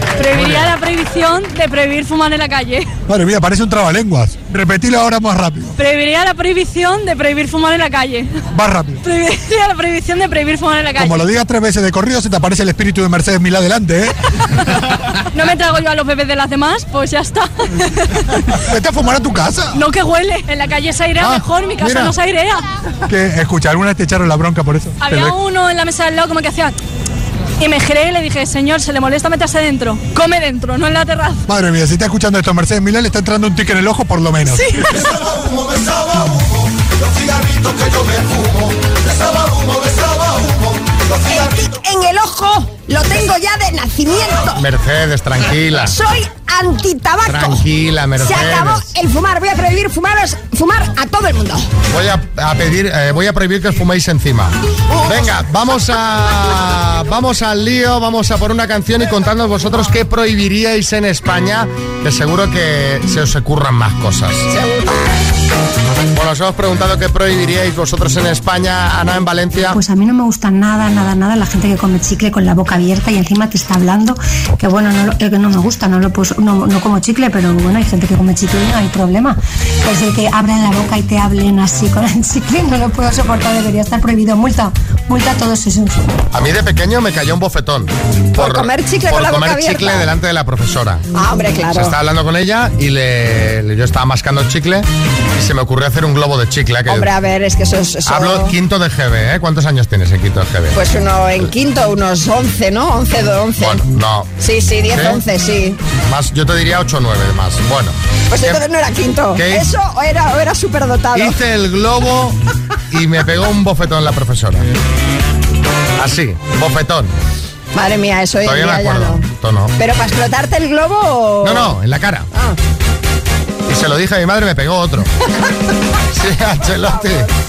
Prohibiría la prohibición de prohibir fumar en la calle. Madre mía, parece un trabalenguas. Repetilo ahora más rápido. Prohibiría la prohibición de prohibir fumar en la calle. Más rápido. Prohibiría la prohibición de prohibir fumar en la calle. Como lo digas tres veces de corrido, se te aparece el espíritu de Mercedes Milá delante, ¿eh? No me trago yo a los bebés de las demás, pues ya está. Vete a fumar a tu casa. No que huele. En la calle se airea Ah, mejor, mi casa mira. no se airea. Que, escucha, ¿alguna vez te echaron la bronca por eso? Te Había lo- uno en la mesa del lado como que hacía... Y me giré y le dije, señor, se le molesta meterse dentro. Come dentro, no en la terraza. Madre mía, si está escuchando esto Mercedes Milá, le está entrando un tique en el ojo por lo menos. Sí. El tic en el ojo lo tengo ya de nacimiento. Mercedes, tranquila. Soy antitabaco. Tranquila, Mercedes. Se acabó el fumar. Voy a prohibir fumaros, fumar a todo el mundo. Voy a, a pedir, eh, voy a prohibir que os fuméis encima. Venga, vamos a, vamos al lío, vamos a por una canción y contadnos vosotros qué prohibiríais en España, que seguro que se os ocurran más cosas. Seguro. Bueno, os hemos preguntado qué prohibiríais vosotros en España, Ana, en Valencia. Pues a mí no me gusta nada, nada, nada la gente que come chicle con la boca abierta y encima te está hablando. Que bueno, no, lo- eh, que no me gusta, no, lo pus- no, no como chicle, pero bueno, hay gente que come chicle y no hay problema. Es el que abran la boca y te hablen así con el chicle, no lo puedo soportar, debería estar prohibido. Multa, multa a todos esos. A mí de pequeño me cayó un bofetón. Por, comer chicle por con la boca comer abierta. chicle delante de la profesora. Ah, hombre, claro. Se estaba hablando con ella y le, le- yo estaba mascando el chicle y se me ocurrió hacer un globo de chicle. que- Hombre, a ver, es que eso es. eso- Hablo quinto de GB, ¿eh? ¿Cuántos años tienes en quinto de GB? Pues uno en quinto, unos 11, ¿no? 11, do- 11. Bueno, no. Sí, sí, 10, ¿Sí? 11, sí. Más, yo te diría 8 o 9 más. Bueno. Pues ¿Qué- entonces no era quinto. ¿Qué? Eso o era, o era superdotado. Hice el globo y me pegó un bofetón la profesora. Así, bofetón. Madre mía, eso hoy en Todavía me día ya acuerdo. no. Esto no. Pero para explotarte el globo o- No, no, en la cara. Ah. Y se lo dije a mi madre, me pegó otro. sí, Ancelotti. Eh,